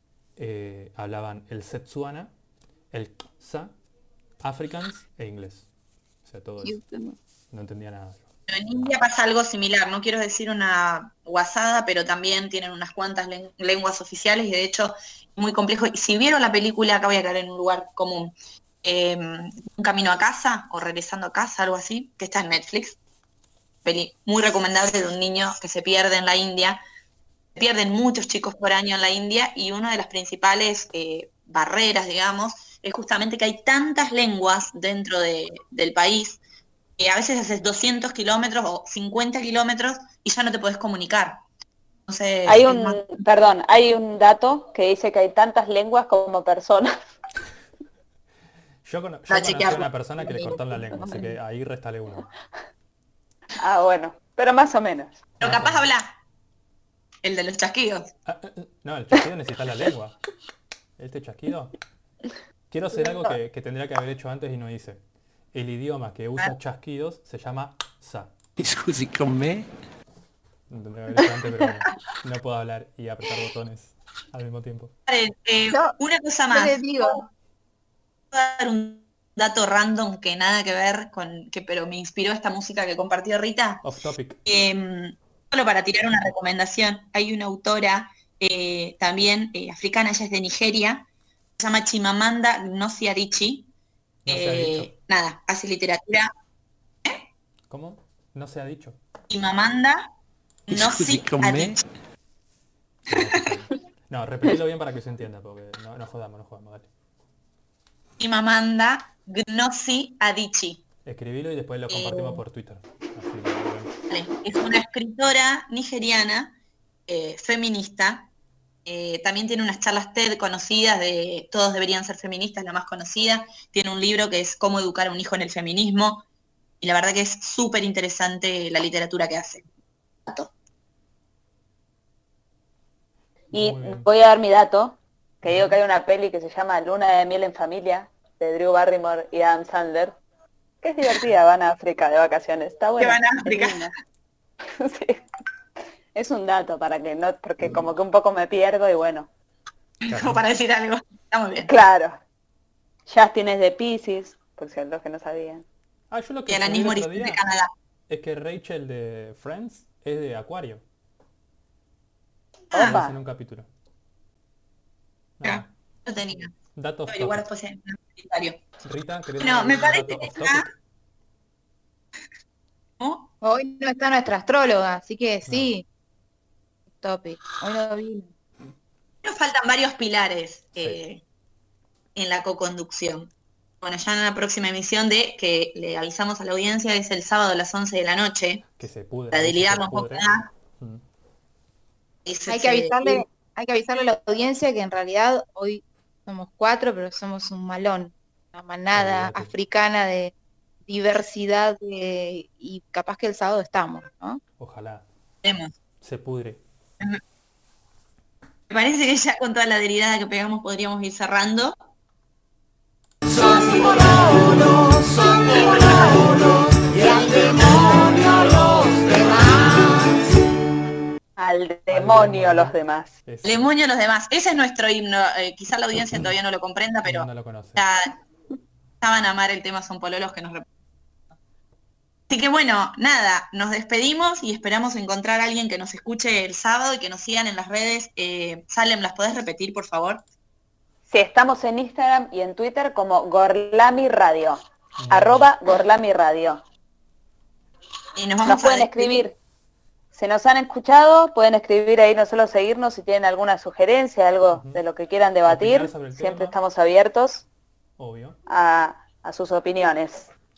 eh, hablaban el Setsuana, el Sa, Afrikaans e inglés. O sea, todo eso. No entendía nada. En India pasa algo similar, no quiero decir una guasada, pero también tienen unas cuantas len- lenguas oficiales y de hecho muy complejo. Y si vieron la película, acá voy a caer en un lugar común, eh, Un camino a casa o Regresando a casa, algo así, que está en Netflix. Muy recomendable de un niño que se pierde en la India. Pierden muchos chicos por año en la India y una de las principales eh, barreras, digamos, es justamente que hay tantas lenguas dentro de- del país a veces haces 200 kilómetros o 50 kilómetros y ya no te podés comunicar. Entonces, Hay un, más- perdón, hay un dato que dice que hay tantas lenguas como personas. Yo, a conocí a una persona que le cortaron la lengua, así que ahí restale uno. Ah, bueno, pero más o menos. pero capaz habla el de los chasquidos. Ah, ah, ah, no, el chasquido necesita la lengua. Este chasquido. Quiero hacer algo que, que tendría que haber hecho antes y no hice. El idioma que usa chasquidos se llama sa. Con me? No puedo hablar y apretar botones al mismo tiempo. Eh, eh, una cosa más, les digo, voy a dar un dato random que nada que ver con, que pero me inspiró esta música que compartió Rita. Off topic. Eh, solo para tirar una recomendación, hay una autora eh, también eh, africana, ella es de Nigeria, se llama Chimamanda Ngozi Adichie. No se Eh, nada, hace literatura. ¿Cómo? No se ha dicho. Y Mamanda, no? Adichie. No, repetilo bien para que se entienda, porque no, no jodamos, no jodamos, dale. Y Mamanda, Gnosi Adichie. Escribilo y después lo compartimos por Twitter. Así Es una escritora nigeriana, eh, feminista. Eh, también tiene unas charlas TED conocidas de Todos deberían ser feministas, la más conocida. Tiene un libro que es Cómo educar a un hijo en el feminismo. Y la verdad que es súper interesante la literatura que hace. Dato. Y voy a dar mi dato, que digo que hay una peli que se llama Luna de miel en familia, de Drew Barrymore y Adam Sandler, que es divertida, van a África de vacaciones, está bueno. van a África. sí. Es un dato para que no, porque como que un poco me pierdo y bueno, Como para decir algo. Está muy bien. claro. Justin es de Pisces, por si los que no sabían. Ah, yo lo Y que escribí el otro Morissette de día Canadá. es que Rachel de Friends es de Acuario. Ah, Opa. en un capítulo. Ya. Nada, no tenía. datos averiguar después en el comentario. Rita, ¿querés No, me parece que está-? ¿Oh? Hoy no está nuestra astróloga, así que sí. Topic. Hoy no vino. Nos faltan varios pilares eh, en la co-conducción. Bueno, ya en la próxima emisión de que le avisamos a la audiencia es el sábado a las 11 de la noche. Que se poco pudre. más. Mm. Hay que avisarle, hay que avisarle a la audiencia que en realidad hoy somos cuatro, pero somos un malón, una manada africana de diversidad de- y capaz que el sábado estamos, ¿no? Ojalá. Vemos. Se pudre. Me parece que ya con toda la derivada que pegamos podríamos ir cerrando. Al demonio los demás. El demonio a los demás. Ese es nuestro himno. Eh, quizá la audiencia todavía no lo comprenda, pero no lo conoce. ya, ya van a amar el tema Son Pololos que nos rep- Así que bueno, nada, nos despedimos y esperamos encontrar a alguien que nos escuche el sábado y que nos sigan en las redes. Eh, Salem, ¿las podés repetir, por favor? Sí, estamos en Instagram y en Twitter como Gorlami Radio. Arroba Gorlami Radio. Y nos vamos Nos pueden escribir. Si nos han escuchado, pueden escribir ahí, no solo seguirnos si tienen alguna sugerencia, algo de lo que quieran debatir. Siempre tema. estamos abiertos Obvio. a, a sus opiniones.